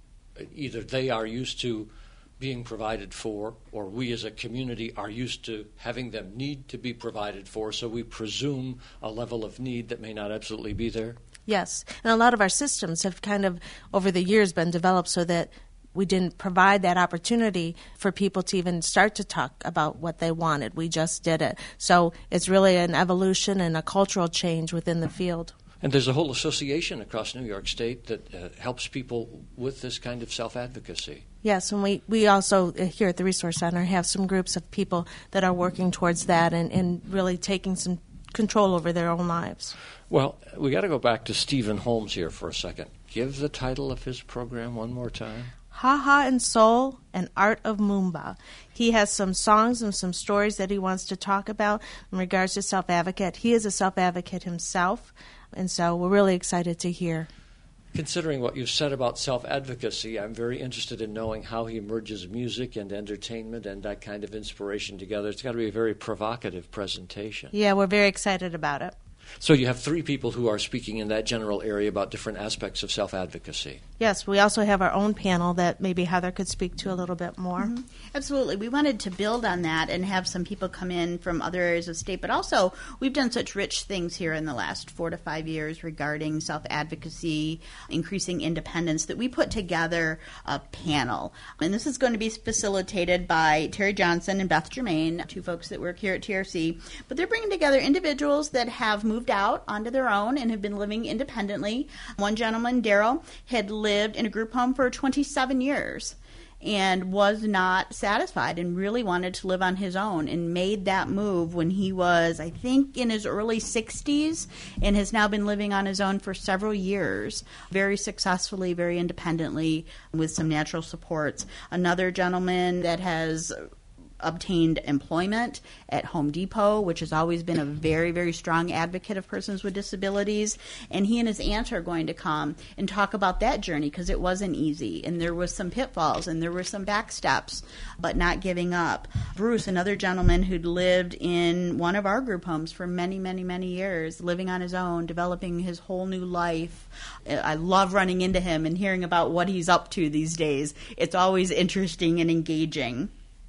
either they are used to being provided for, or we as a community are used to having them need to be provided for, so we presume a level of need that may not absolutely be there. Yes, and a lot of our systems have kind of over the years been developed so that we didn't provide that opportunity for people to even start to talk about what they wanted. We just did it. So it's really an evolution and a cultural change within the field. And there's a whole association across New York State that uh, helps people with this kind of self advocacy. Yes, and we, we also uh, here at the Resource Center have some groups of people that are working towards that and, and really taking some control over their own lives. Well, we got to go back to Stephen Holmes here for a second. Give the title of his program one more time. Ha Ha and Soul and Art of Moomba. He has some songs and some stories that he wants to talk about in regards to self advocate. He is a self advocate himself, and so we're really excited to hear. Considering what you've said about self advocacy, I'm very interested in knowing how he merges music and entertainment and that kind of inspiration together. It's got to be a very provocative presentation. Yeah, we're very excited about it. So you have three people who are speaking in that general area about different aspects of self advocacy. Yes, we also have our own panel that maybe Heather could speak to a little bit more. Mm-hmm. Absolutely. We wanted to build on that and have some people come in from other areas of state, but also we've done such rich things here in the last four to five years regarding self advocacy, increasing independence, that we put together a panel. And this is going to be facilitated by Terry Johnson and Beth Germain, two folks that work here at TRC. But they're bringing together individuals that have moved out onto their own and have been living independently. One gentleman, Daryl, had lived in a group home for 27 years and was not satisfied and really wanted to live on his own and made that move when he was, I think, in his early 60s and has now been living on his own for several years, very successfully, very independently, with some natural supports. Another gentleman that has obtained employment at Home Depot, which has always been a very, very strong advocate of persons with disabilities. And he and his aunt are going to come and talk about that journey because it wasn't easy and there was some pitfalls and there were some back steps, but not giving up. Bruce, another gentleman who'd lived in one of our group homes for many, many, many years, living on his own, developing his whole new life. I love running into him and hearing about what he's up to these days. It's always interesting and engaging